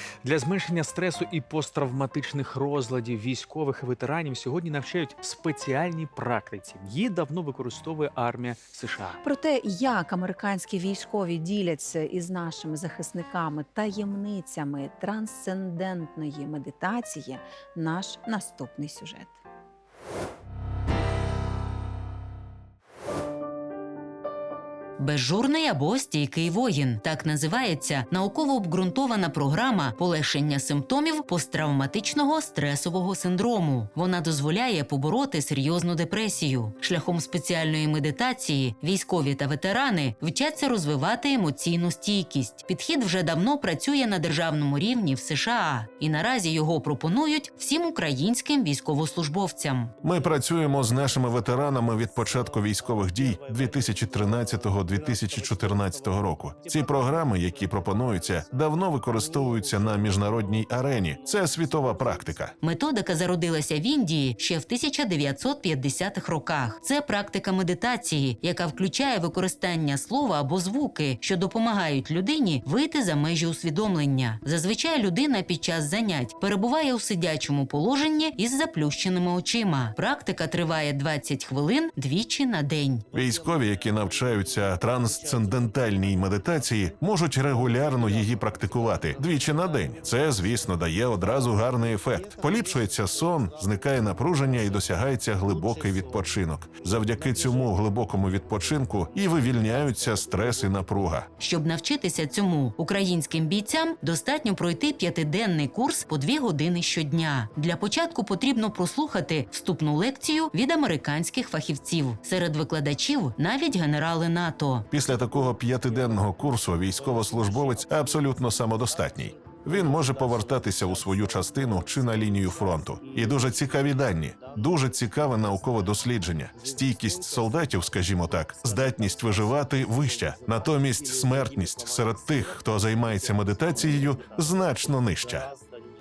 Для зменшення стресу і посттравматичних розладів військових і ветеранів сьогодні навчають спеціальній практиці. Її давно використовує армія США. Про те, як американські військові діляться із нашими захисниками таємницями трансцендентної медитації, наш наступний сюжет. Безжурний або стійкий воїн так називається науково обґрунтована програма полегшення симптомів посттравматичного стресового синдрому. Вона дозволяє побороти серйозну депресію. Шляхом спеціальної медитації військові та ветерани вчаться розвивати емоційну стійкість. Підхід вже давно працює на державному рівні в США, і наразі його пропонують всім українським військовослужбовцям. Ми працюємо з нашими ветеранами від початку військових дій 2013-2014 року. Ці програми, які пропонуються, давно використовуються на міжнародній арені. Це світова практика. Методика зародилася в Індії ще в 1950-х роках. Це практика медитації, яка включає використання слова або звуки, що допомагають людині вийти за межі усвідомлення. Зазвичай людина під час занять перебуває у сидячому положенні із заплющеними очима. Практика триває 20 хвилин двічі на день. Військові, які навчаються трансцендентальній медитації, можуть регулярно її практикувати двічі на день. Це, звісно, дає одразу гарний ефект. Поліпшується сон, зникає напруження і досягається глибокий відпочинок. Завдяки цьому глибокому відпочинку і вивільняються стрес і напруга. Щоб навчитися цьому українським бійцям, достатньо пройти п'ятиденний курс по дві години щодня. Для початку потрібно прослухати вступну лекцію від американських фахівців. Серед викладачів навіть генерали НАТО. Після такого п'ятиденного курсу військовослужбовець абсолютно самодостатній. Він може повертатися у свою частину чи на лінію фронту. І дуже цікаві дані, дуже цікаве наукове дослідження. Стійкість солдатів, скажімо так, здатність виживати вища. Натомість смертність серед тих, хто займається медитацією, значно нижча.